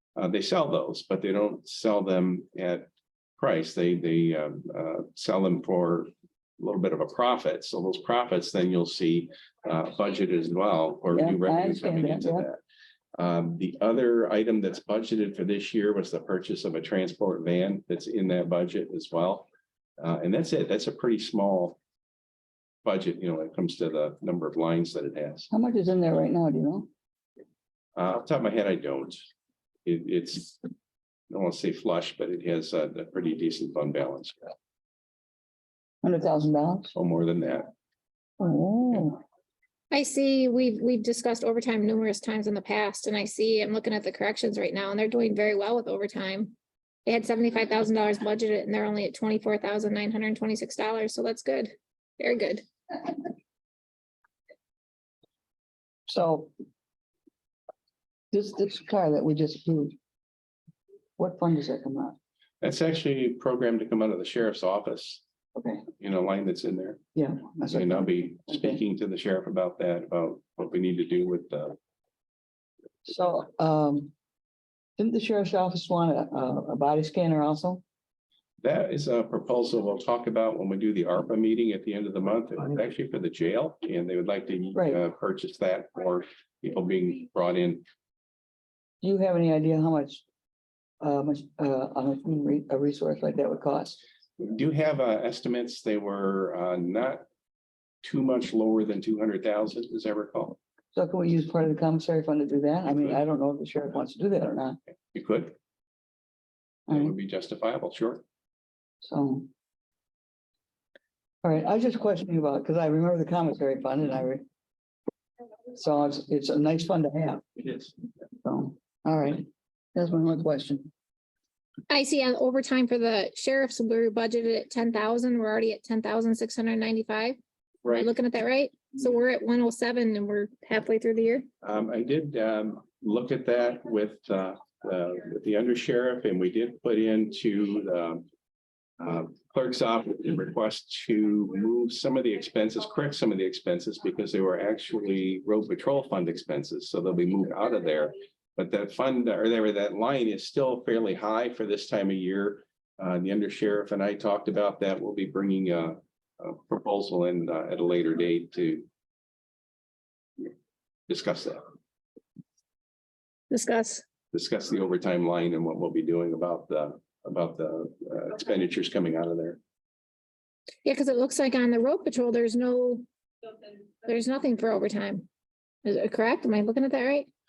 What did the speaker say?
Uh, they sell those, but they don't sell them at price. They, they, um, uh, sell them for a little bit of a profit. So those profits, then you'll see, uh, budget as well, or Yeah, I new revenue understand coming that, into yeah. that. Um, the other item that's budgeted for this year was the purchase of a transport van that's in that budget as well. Uh, and that's it. That's a pretty small budget, you know, when it comes to the number of lines that it has. How much is in there right now, do you know? Uh, off the top of my head, I don't. It, it's, I don't want to say flush, but it has a, a pretty decent fund balance, Hundred thousand dollars? so more than that. Oh, I see, we've, we've discussed overtime numerous times in the past, and I see, I'm looking at the corrections right now, and they're doing very well with overtime. They had seventy-five thousand dollars budgeted, and they're only at twenty-four thousand nine hundred and twenty-six dollars, so that's good, very good. so. This, this car that we just approved. What fund does that come out? That's actually programmed to come out of the sheriff's office, Okay, you know, line that's in there. yeah. that's what I And I'll thought. be speaking to the sheriff about that, about what we need to do with the, So, um. Didn't the sheriff's office want a, a- a body scanner also? that is a proposal we'll talk about when we do the ARPA meeting at the end of the month. It's actually for the jail and they would like Right. to uh, purchase that for people being brought in. Do you have any idea how much? Uh, much, uh, a human re- a resource like that would cost? We do have uh, estimates. They were uh, not too much lower than two hundred thousand, as I recall. So can we use part of the commissary fund to do that? I mean, I don't know if the sheriff wants to do that or not. You could, that I mean, would be justifiable, sure. So. All right, I was just questioning about, because I remember the commissary fund and I re. So it's, it's a nice fund to have, It is. so, all right, that's my one question. I see on overtime for the sheriffs, we were budgeted at ten thousand, we're already at ten thousand six hundred and ninety-five, am I Right. looking at that right? So we're at one oh seven, and we're halfway through the year, Um, I did um, look at that with uh, uh, with the undersheriff and we did put into the uh, clerk's office a request to move some of the expenses, correct some of the expenses because they were actually road patrol fund expenses. So they'll be moved out of there. But that fund or there, that line is still fairly high for this time of year. Uh, the undersheriff and I talked about that. We'll be bringing a a proposal in uh, at a later date to discuss that. discuss. discuss the overtime line and what we'll be doing about the, about the uh, expenditures coming out of there. Yeah, because it looks like on the road patrol, there's no, there's nothing for overtime. Is it correct? Am I looking at that right?